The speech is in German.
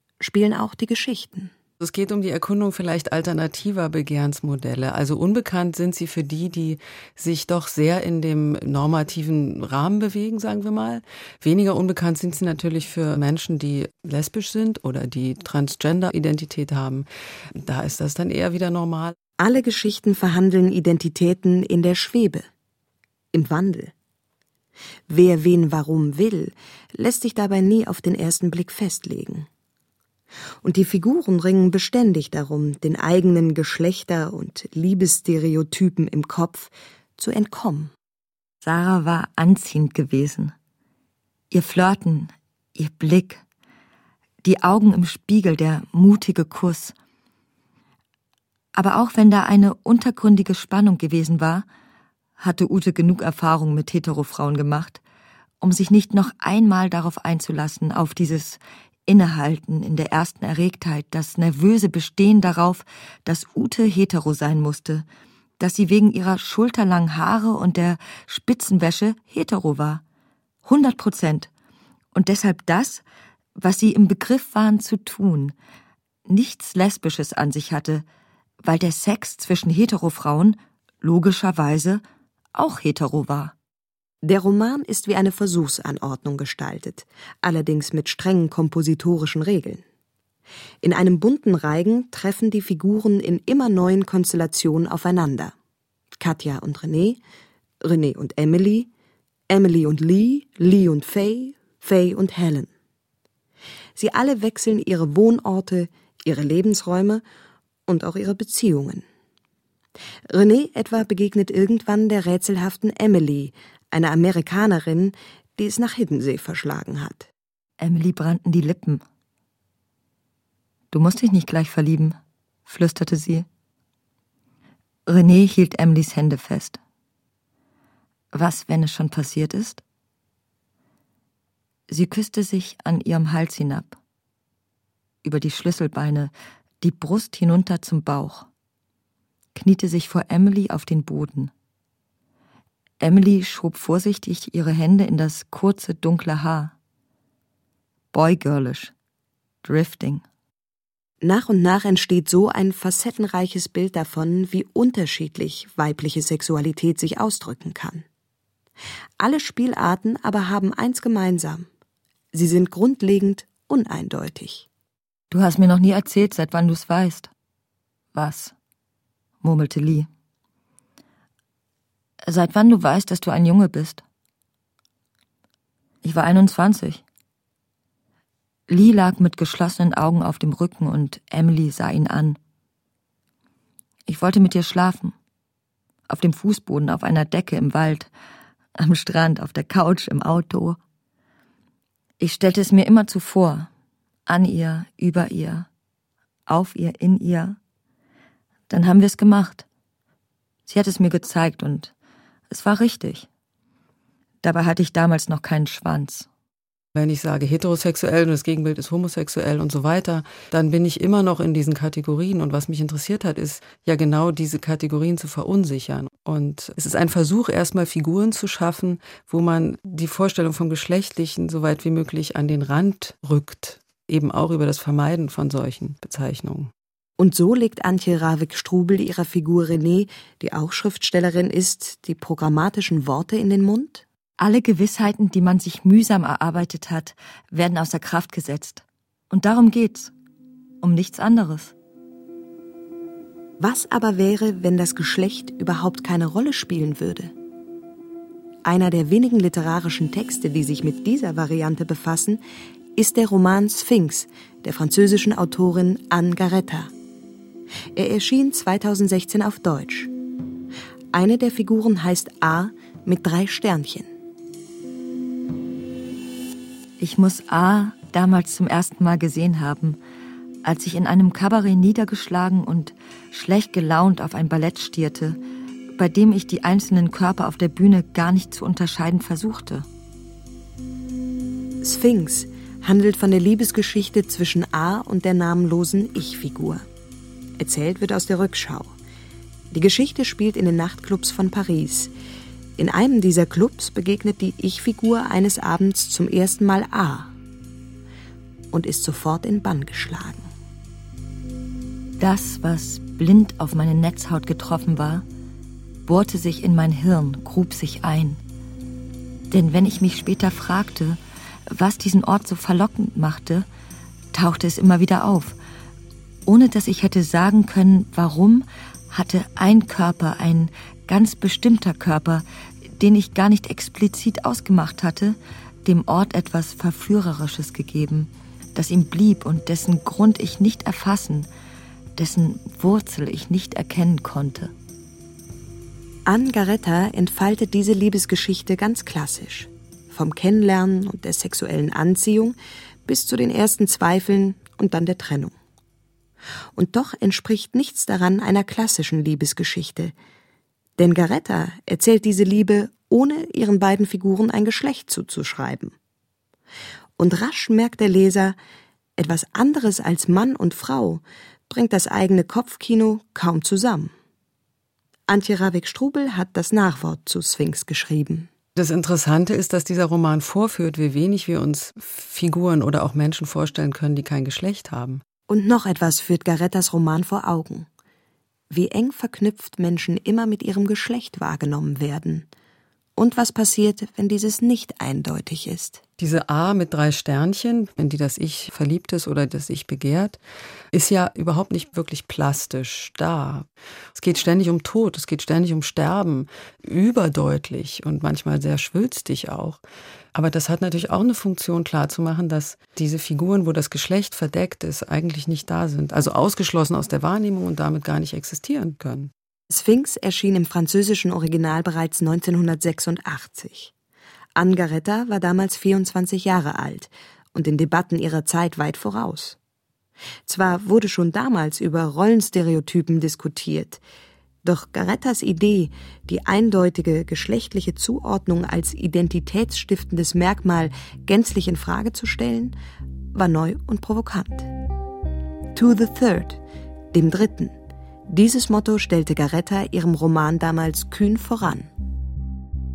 spielen auch die Geschichten. Es geht um die Erkundung vielleicht alternativer Begehrensmodelle. Also unbekannt sind sie für die, die sich doch sehr in dem normativen Rahmen bewegen, sagen wir mal. Weniger unbekannt sind sie natürlich für Menschen, die lesbisch sind oder die Transgender-Identität haben. Da ist das dann eher wieder normal. Alle Geschichten verhandeln Identitäten in der Schwebe, im Wandel. Wer wen warum will, lässt sich dabei nie auf den ersten Blick festlegen. Und die Figuren ringen beständig darum, den eigenen Geschlechter- und Liebesstereotypen im Kopf zu entkommen. Sarah war anziehend gewesen. Ihr Flirten, ihr Blick, die Augen im Spiegel, der mutige Kuss. Aber auch wenn da eine untergründige Spannung gewesen war, hatte Ute genug Erfahrung mit Heterofrauen gemacht, um sich nicht noch einmal darauf einzulassen, auf dieses Innehalten in der ersten Erregtheit, das nervöse Bestehen darauf, dass Ute hetero sein musste, dass sie wegen ihrer schulterlangen Haare und der Spitzenwäsche hetero war. Hundert Prozent. Und deshalb das, was sie im Begriff waren zu tun, nichts Lesbisches an sich hatte, weil der Sex zwischen Heterofrauen logischerweise auch hetero war. Der Roman ist wie eine Versuchsanordnung gestaltet, allerdings mit strengen kompositorischen Regeln. In einem bunten Reigen treffen die Figuren in immer neuen Konstellationen aufeinander. Katja und René, René und Emily, Emily und Lee, Lee und Faye, Faye und Helen. Sie alle wechseln ihre Wohnorte, ihre Lebensräume und auch ihre Beziehungen. René etwa begegnet irgendwann der rätselhaften Emily, einer Amerikanerin, die es nach Hiddensee verschlagen hat. Emily brannten die Lippen. Du musst dich nicht gleich verlieben, flüsterte sie. René hielt Emilys Hände fest. Was, wenn es schon passiert ist? Sie küsste sich an ihrem Hals hinab, über die Schlüsselbeine, die Brust hinunter zum Bauch, kniete sich vor Emily auf den Boden. Emily schob vorsichtig ihre Hände in das kurze, dunkle Haar. Boygirlish. Drifting. Nach und nach entsteht so ein facettenreiches Bild davon, wie unterschiedlich weibliche Sexualität sich ausdrücken kann. Alle Spielarten aber haben eins gemeinsam. Sie sind grundlegend uneindeutig. Du hast mir noch nie erzählt, seit wann du's weißt. Was? murmelte Lee. Seit wann du weißt, dass du ein Junge bist? Ich war 21. Lee lag mit geschlossenen Augen auf dem Rücken und Emily sah ihn an. Ich wollte mit dir schlafen. Auf dem Fußboden, auf einer Decke im Wald, am Strand, auf der Couch, im Auto. Ich stellte es mir immer zuvor. An ihr, über ihr, auf ihr, in ihr. Dann haben wir es gemacht. Sie hat es mir gezeigt und es war richtig. Dabei hatte ich damals noch keinen Schwanz. Wenn ich sage heterosexuell und das Gegenbild ist homosexuell und so weiter, dann bin ich immer noch in diesen Kategorien. Und was mich interessiert hat, ist ja genau diese Kategorien zu verunsichern. Und es ist ein Versuch, erstmal Figuren zu schaffen, wo man die Vorstellung vom Geschlechtlichen so weit wie möglich an den Rand rückt. Eben auch über das Vermeiden von solchen Bezeichnungen. Und so legt Antje Ravik-Strubel ihrer Figur René, die auch Schriftstellerin ist, die programmatischen Worte in den Mund? Alle Gewissheiten, die man sich mühsam erarbeitet hat, werden außer Kraft gesetzt. Und darum geht's. Um nichts anderes. Was aber wäre, wenn das Geschlecht überhaupt keine Rolle spielen würde? Einer der wenigen literarischen Texte, die sich mit dieser Variante befassen, ist der Roman Sphinx der französischen Autorin Anne Garetta. Er erschien 2016 auf Deutsch. Eine der Figuren heißt A mit drei Sternchen. Ich muss A damals zum ersten Mal gesehen haben, als ich in einem Kabarett niedergeschlagen und schlecht gelaunt auf ein Ballett stierte, bei dem ich die einzelnen Körper auf der Bühne gar nicht zu unterscheiden versuchte. Sphinx handelt von der Liebesgeschichte zwischen A und der namenlosen Ich-Figur. Erzählt wird aus der Rückschau. Die Geschichte spielt in den Nachtclubs von Paris. In einem dieser Clubs begegnet die Ich-Figur eines Abends zum ersten Mal A und ist sofort in Bann geschlagen. Das, was blind auf meine Netzhaut getroffen war, bohrte sich in mein Hirn, grub sich ein. Denn wenn ich mich später fragte, was diesen Ort so verlockend machte, tauchte es immer wieder auf. Ohne dass ich hätte sagen können, warum, hatte ein Körper, ein ganz bestimmter Körper, den ich gar nicht explizit ausgemacht hatte, dem Ort etwas Verführerisches gegeben, das ihm blieb und dessen Grund ich nicht erfassen, dessen Wurzel ich nicht erkennen konnte. Anne Garetta entfaltet diese Liebesgeschichte ganz klassisch. Vom Kennenlernen und der sexuellen Anziehung bis zu den ersten Zweifeln und dann der Trennung. Und doch entspricht nichts daran einer klassischen Liebesgeschichte. Denn Garetta erzählt diese Liebe, ohne ihren beiden Figuren ein Geschlecht zuzuschreiben. Und rasch merkt der Leser, etwas anderes als Mann und Frau bringt das eigene Kopfkino kaum zusammen. Antje Ravik-Strubel hat das Nachwort zu Sphinx geschrieben. Das Interessante ist, dass dieser Roman vorführt, wie wenig wir uns Figuren oder auch Menschen vorstellen können, die kein Geschlecht haben. Und noch etwas führt Garettas Roman vor Augen. Wie eng verknüpft Menschen immer mit ihrem Geschlecht wahrgenommen werden – und was passiert, wenn dieses nicht eindeutig ist. Diese A mit drei Sternchen, in die das Ich verliebt ist oder das Ich begehrt, ist ja überhaupt nicht wirklich plastisch da. Es geht ständig um Tod, es geht ständig um Sterben, überdeutlich und manchmal sehr schwülstig auch. Aber das hat natürlich auch eine Funktion klarzumachen, dass diese Figuren, wo das Geschlecht verdeckt ist, eigentlich nicht da sind. Also ausgeschlossen aus der Wahrnehmung und damit gar nicht existieren können. Sphinx erschien im französischen Original bereits 1986. Anne Garetta war damals 24 Jahre alt und in Debatten ihrer Zeit weit voraus. Zwar wurde schon damals über Rollenstereotypen diskutiert, doch Garettas Idee, die eindeutige geschlechtliche Zuordnung als identitätsstiftendes Merkmal gänzlich in Frage zu stellen, war neu und provokant. To the Third, dem Dritten, dieses Motto stellte Garetta ihrem Roman damals kühn voran.